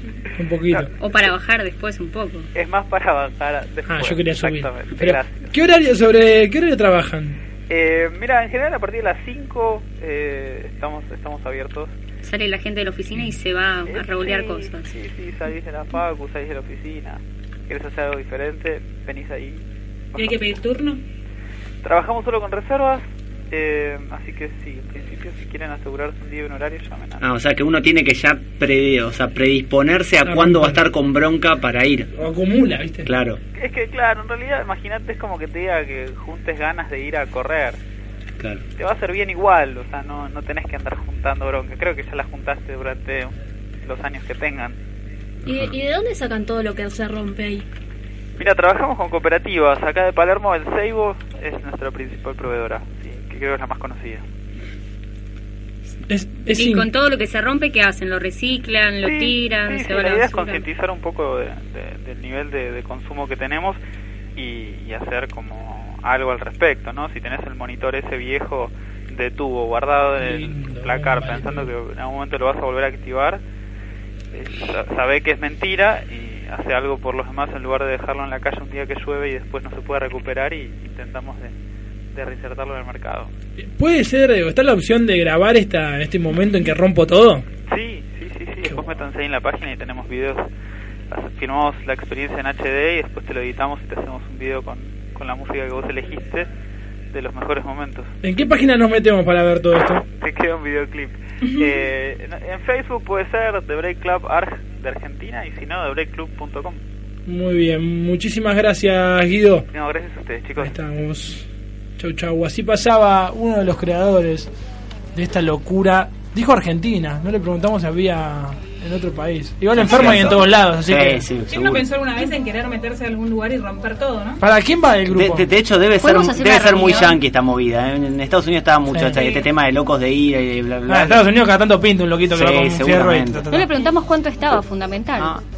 un poquito. O para bajar después un poco. Es más para bajar después. Ah, yo quería subir. Exactamente, Pero, gracias. ¿Qué horario sobre qué horario trabajan? Eh, mira, en general a partir de las 5 eh, estamos, estamos abiertos. Ah. Eh, Sale la gente de la oficina y se va a revolear sí, cosas. Sí, sí, salís de la facu, salís de la oficina. ¿Querés hacer algo diferente? Venís ahí. ¿Y hay que pedir turno? Trabajamos solo con reservas, eh, así que sí, en principio si quieren asegurarse un día y un horario, llamen a... Ah, o sea que uno tiene que ya pre- o sea, predisponerse a cuándo va a estar con bronca para ir. O acumula, ¿viste? Claro. Es que claro, en realidad imagínate es como que te diga que juntes ganas de ir a correr. Claro. Te va a hacer bien igual, o sea, no, no tenés que andar juntando bronca. Creo que ya la juntaste durante los años que tengan. ¿Y, y de dónde sacan todo lo que se rompe ahí? Mira, trabajamos con cooperativas. Acá de Palermo, el Seibo es nuestra principal proveedora, sí, que creo es la más conocida. es y in- con todo lo que se rompe, ¿qué hacen? ¿Lo reciclan? ¿Lo Sí, tiran? sí, ¿Se sí, va a la la idea es basura? concientizar un poco de- de- del nivel de, de consumo que tenemos y, y hacer como algo al respecto, ¿no? Si tenés el monitor ese viejo de tubo guardado en el placar pensando que en algún momento lo vas a volver a activar, eh, sa- sabe que es mentira y hace algo por los demás en lugar de dejarlo en la calle un día que llueve y después no se puede recuperar y intentamos de, de reinsertarlo en el mercado. ¿Puede ser, eh, está la opción de grabar esta este momento en que rompo todo? Sí, sí, sí, sí. Después métanse ahí en la página y tenemos videos. Hace- Filmamos la experiencia en HD y después te lo editamos y te hacemos un video con, con la música que vos elegiste de los mejores momentos. ¿En qué página nos metemos para ver todo esto? Te queda un videoclip. Eh, en, en Facebook puede ser The Break Club Arg de Argentina y si no, TheBreakClub.com. Muy bien, muchísimas gracias Guido. No, gracias a ustedes, chicos. Ahí estamos. Chau, chau. Así pasaba uno de los creadores de esta locura. Dijo Argentina, no le preguntamos si había en otro país. Igual enfermo hay en todos lados, así Sí, que. sí, ¿Quién no pensó alguna vez en querer meterse a algún lugar y romper todo, no? ¿Para quién va el grupo? De, de- de hecho, debe ser, ¿Podemos hacer debe una ser muy reunión? yankee esta movida. ¿eh? En, en Estados Unidos estaba mucho Sí. hasta este tema de locos de ira y de bla, bla. Ah, en Estados Unidos cada tanto pinta un loquito que Sí, va con un fierro y. seguramente. No le preguntamos cuánto estaba, fundamental.